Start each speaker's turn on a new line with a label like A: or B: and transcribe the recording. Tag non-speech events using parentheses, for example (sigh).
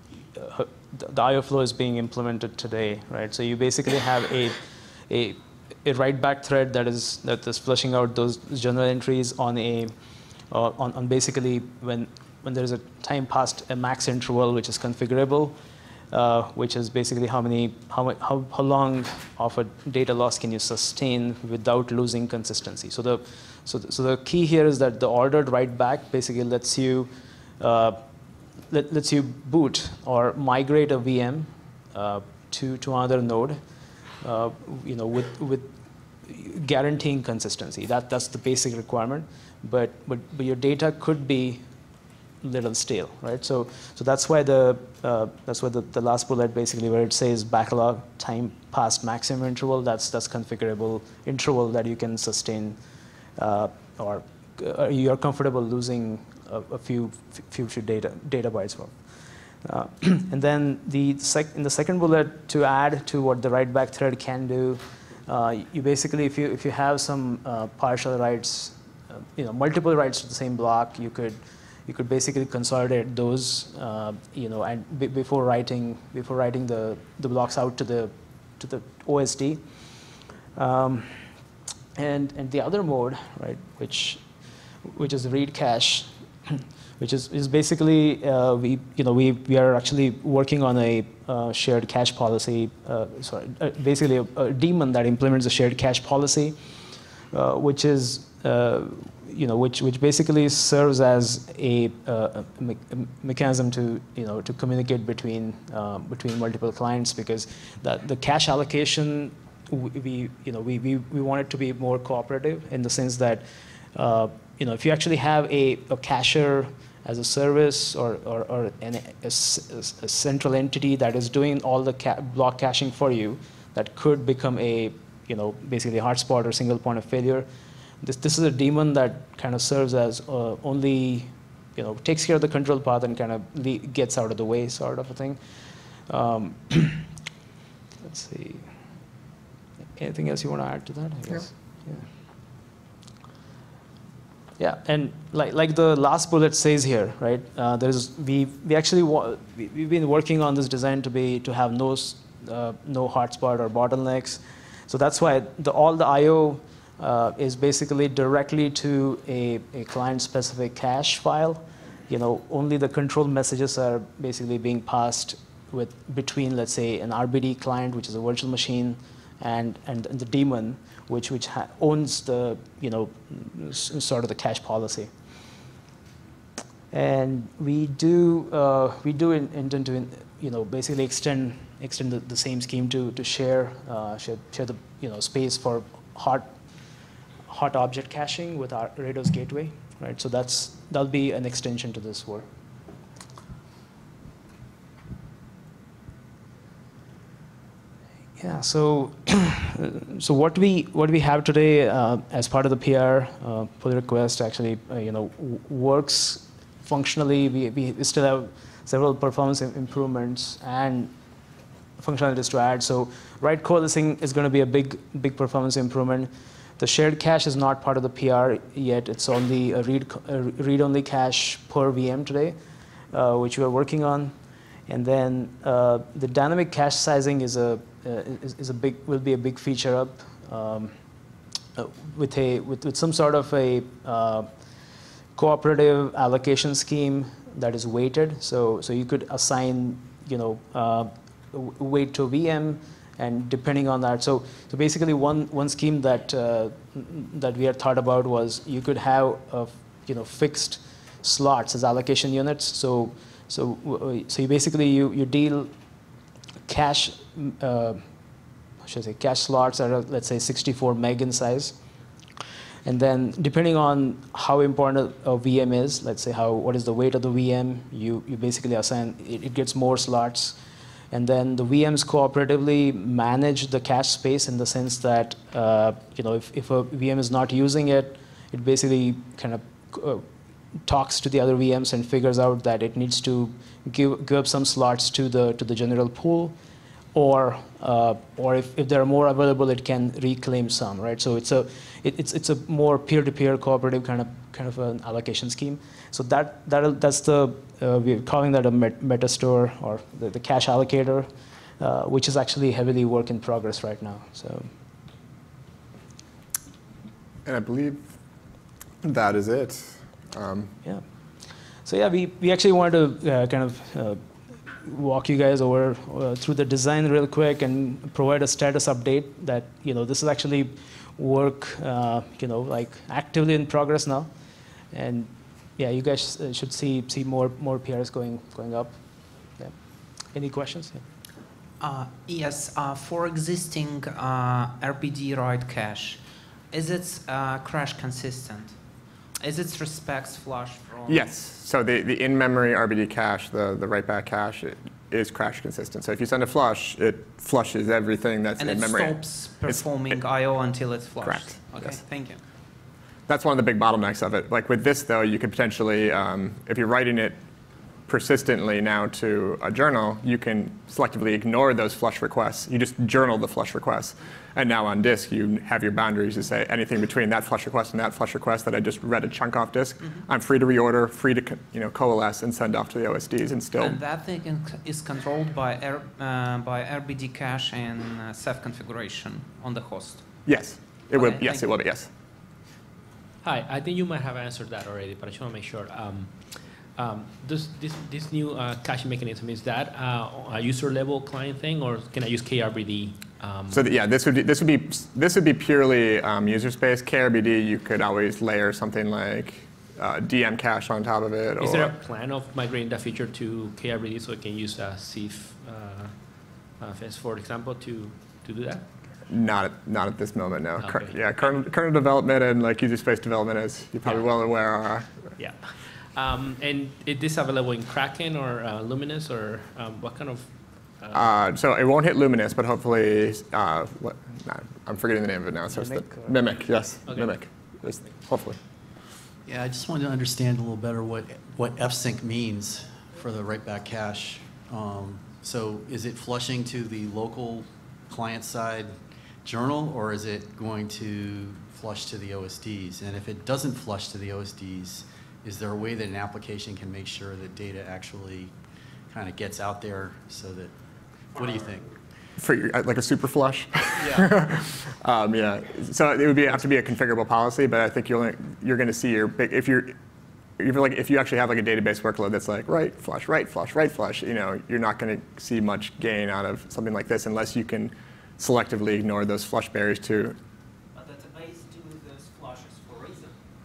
A: uh, the IO flow is being implemented today, right? So you basically have a, a, a write back thread that is, that is flushing out those journal entries on a, uh, on, on basically when, when there's a time past a max interval, which is configurable, uh, which is basically how many, how, how, how long of a data loss can you sustain without losing consistency. So the, so the, so the key here is that the ordered write back basically lets you, uh, let, lets you boot or migrate a VM uh, to, to another node, uh, you know, with, with guaranteeing consistency. That, that's the basic requirement. But, but, but your data could be little stale, right? So, so that's why the uh, that's why the, the last bullet basically where it says backlog time past maximum interval. That's that's configurable interval that you can sustain, uh, or uh, you're comfortable losing a, a few future data data bytes from. Uh, (clears throat) and then the sec in the second bullet to add to what the write back thread can do, you basically if you if you have some uh, partial writes, you know multiple writes to the same block, you could you could basically consolidate those, uh, you know, and before writing before writing the, the blocks out to the to the OSD. Um, and and the other mode, right, which which is read cache, (clears throat) which is is basically uh, we you know we we are actually working on a uh, shared cache policy. Uh, sorry, uh, basically a, a, daemon that implements a shared cache policy, uh, which is you know, which, which basically serves as a, uh, a, me a, mechanism to, you know, to communicate between, uh, between multiple clients because the, the cache allocation, we, you know, we, we, we want it to be more cooperative in the sense that, uh, you know, if you actually have a, a cacher as a service or, or, or an, a, a, central entity that is doing all the ca block caching for you, that could become a, you know, basically a hotspot or single point of failure this, this is a daemon that kind of serves as uh, only, you know, takes care of the control path and kind of gets out of the way sort of a thing. Um, (clears throat) let's see. Anything else you want to add to that? I guess. Yeah. Yeah, and like, like the last bullet says here, right? Uh, there's we we actually we, we've been working on this design to be to have no uh, no hotspot or bottlenecks. So that's why the, all the I/O uh, is basically directly to a, a client-specific cache file. You know, only the control messages are basically being passed with between, let's say, an RBD client, which is a virtual machine, and, and, and the daemon, which, which owns the, you know, sort of the cache policy. And we do, uh, we do intend to, you know, basically extend, extend the, the same scheme to, to share, uh, share, share the, you know, space for hot hot object caching with our Rados gateway, right? So that's that'll be an extension to this work. Yeah, so (clears throat) so what we what we have today uh, as part of the PR uh, pull request actually uh, you know works functionally. We, we still have several performance improvements and functionalities to add. So write coalescing is going to be a big big performance improvement. The shared cache is not part of the PR yet. It's only a read, a read-only cache per VM today, uh, which we are working on. And then uh, the dynamic cache sizing is a, uh, is, is, a big, will be a big feature up um, uh, with, a, with, with some sort of a uh, cooperative allocation scheme that is weighted. So, so you could assign, you know, uh, weight to VM, and depending on that, so so basically one one scheme that uh, that we had thought about was you could have a, you know fixed slots as allocation units. So so so you basically you you deal cache. Uh, should I say, cache slots are, let's say, 64 meg in size. And then depending on how important a VM is, let's say how what is the weight of the VM, you, you basically assign, it, it gets more slots. And then the VMs cooperatively manage the cache space in the sense that, uh, you know, if, if a VM is not using it, it basically kind of uh, talks to the other VMs and figures out that it needs to give, give up some slots to the, to the general pool or uh, or if, if there are more available, it can reclaim some, right? So it's a it, it's it's a more peer-to-peer cooperative kind of kind of an allocation scheme. So that that that's the uh, we're calling that a met, metastore or the, the cache allocator, uh, which is actually heavily work in progress right now. So
B: And I believe that is it. Um,
A: yeah, so yeah, we we actually wanted to uh, kind of uh, walk you guys over uh, through the design real quick and provide a status update that you know this is actually work uh, you know like actively in progress now and yeah you guys uh, should see see more more PRs going going up yeah. any questions yeah.
C: Uh, yes, uh, for existing uh, RBD write cache, is it uh, crash consistent? Is it respects flush from?
B: yes. So the, the in-memory RBD cache, the, the write-back cache, it is crash consistent. So if you send a flush, it flushes everything that's
C: And
B: in memory.
C: And
B: it stops
C: performing
B: it-
C: I/O until it's flushed.
B: Correct,
C: Okay,
B: yes.
C: thank you.
B: That's one of the big bottlenecks of it. Like with this, though, you could potentially, um, if you're writing it persistently now to a journal, you can selectively ignore those flush requests. You just journal the flush requests. And now on disk, you have your boundaries to say anything between that flush request and that flush request that I just read a chunk off disk, I'm free to reorder, free to you know, coalesce and send off to the OSDs and still.
C: And that thing is controlled by, R, uh, by RBD cache and uh, Ceph configuration on the host.
B: yes, it will. Yes, it will be. Yes.
D: Hi, I think you might have answered that already, but I just want to make sure. Um, um, this, this, this new uh, caching mechanism, is that uh, a user level client thing or can I use KRBD? Um,
B: So yeah, this would be this would be this would be purely um, user space. KRBD, you could always layer something like uh, DM cache on top of it.
D: is
B: or,
D: there a plan of migrating that feature to KRBD so it can use uh, Ceph uh, uh, FS, for example, to, to do that?
B: Not at, not at this moment, no. Cur- yeah, kernel, kernel development and like user space development, as you're probably
D: Yeah.
B: well aware, are.
D: Yeah. Um, and is this available in Kraken or uh, Luminous or um, what kind of? Uh,
B: Uh, so it won't hit Luminous, but hopefully, uh, what, nah, I'm forgetting the name of it now. So
A: Mimic
B: it's the,
A: or-
B: Mimic, yes,
D: Okay.
B: Mimic. It's- hopefully.
E: Yeah, I just wanted to understand a little better what, what fsync means for the write-back cache. Um, So is it flushing to the local client-side journal, or is it going to flush to the OSDs? And if it doesn't flush to the OSDs, is there a way that an application can make sure that data actually kind of gets out there so that, what do you think?
B: For like a super flush.
E: Yeah. (laughs)
B: Um, yeah, so it would be, have to be a configurable policy, but I think you'll, you're going to see your big, if you're, if, like, if you actually have like a database workload that's like right flush, right flush, right flush, you know, you're not going to see much gain out of something like this unless you can selectively ignore those flush barriers to,
C: But the database do those flushes for reason.